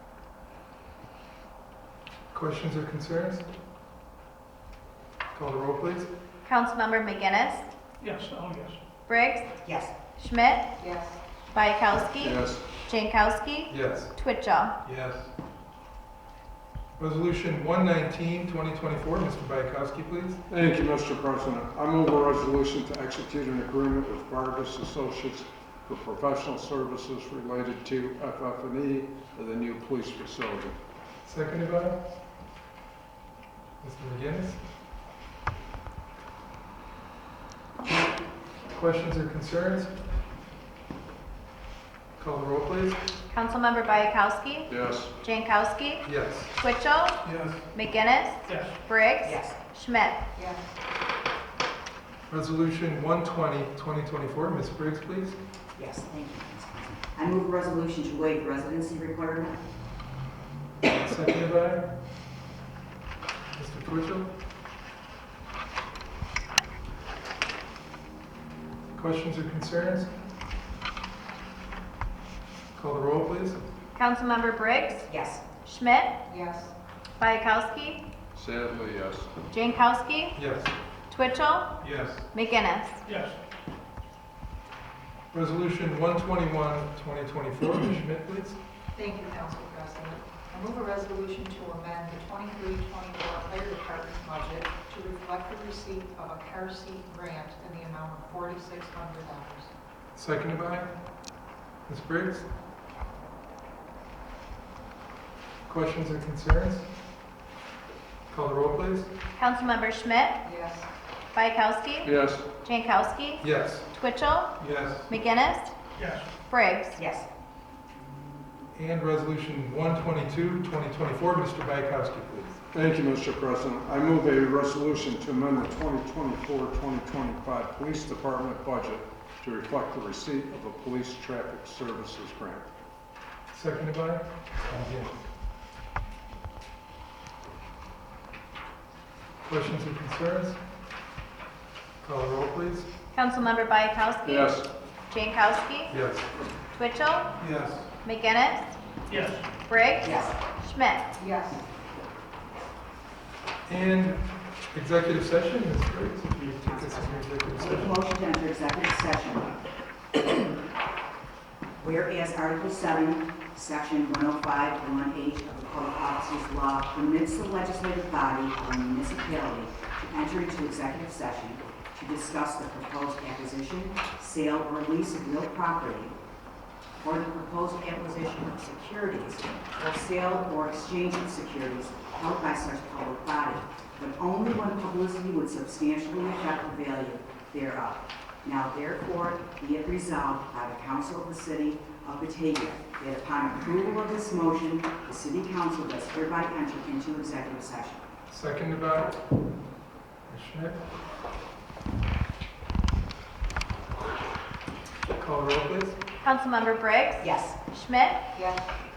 Questions or concerns? Call the roll, please. Councilmember McGinnis, Yes, oh, yes. Briggs, Yes. Schmidt, Yes. Bayakowski, Jankowski, Yes. Twitchell. Yes. Resolution 119, 2024, Mr. Bayakowski, please. Thank you, Mr. President. I move a resolution to execute an agreement with Vargas Associates for professional services related to FF&E E for the new police facility. Seconded by Mr. McGinnis. Questions or concerns? Call the roll, please. Councilmember Bayakowski, Yes. Jankowski, Yes. Twitchell, Yes. McGinnis, Yes, Briggs, Yes. Schmidt. Yes. Resolution 120, 2024, Ms. Briggs, please. Yes, thank you. Vice President. I move a resolution to waive residency requirement. Seconded by Mr. Twitchell. Questions or concerns? Call the roll, please. Councilmember Briggs, Yes. Schmidt, Yes. Bayakowski, Sadly, yes. Jankowski, Yes. Twitchell, Yes. McGinnis. yes, Resolution 121, 2024, Ms. Schmidt, please. Thank you, Council President. I move a resolution to amend the 23-24 fire department budget to reflect the receipt of a car seat grant in the amount of $4,600. Seconded by Ms. Briggs. Questions or concerns? Call the roll, please. Councilmember Schmidt, Yes, Bayakowski, Yes. Jankowski, Yes. Twitchell, Yes. McGinnis, yes, Briggs. Yes. And Resolution 122, 2024, Mr. Bykowski, please. Thank you, Mr. President. I move a resolution to amend the 2024-2025 Police Department budget to reflect the receipt of a police traffic services grant. Seconded by? Yes. Questions or concerns? Call the roll, please. Councilmember Bayakowski, Yes. Jankowski, Yes. Twitchell, Yes. McGinnis, yes, Briggs, Yes. Schmidt. yes. And executive session, Ms. Briggs, if you take us into executive Make a session. motion to enter executive session. Whereas Article 7, Section 105-1H of the Code of Officers Law permits the legislative body or municipality to enter into executive session to discuss the proposed acquisition, sale, or lease of real property, or the proposed acquisition of securities, or sale or exchange of securities held by such public body, but only when publicity would substantially affect the value thereof. Now therefore, be it resolved by the council of the city of Batavia that upon approval of this motion, the city council does hereby enter into executive session. Seconded by? Ms. Schmidt. Call the roll, please. Councilmember Briggs, Yes. Schmidt, Yes.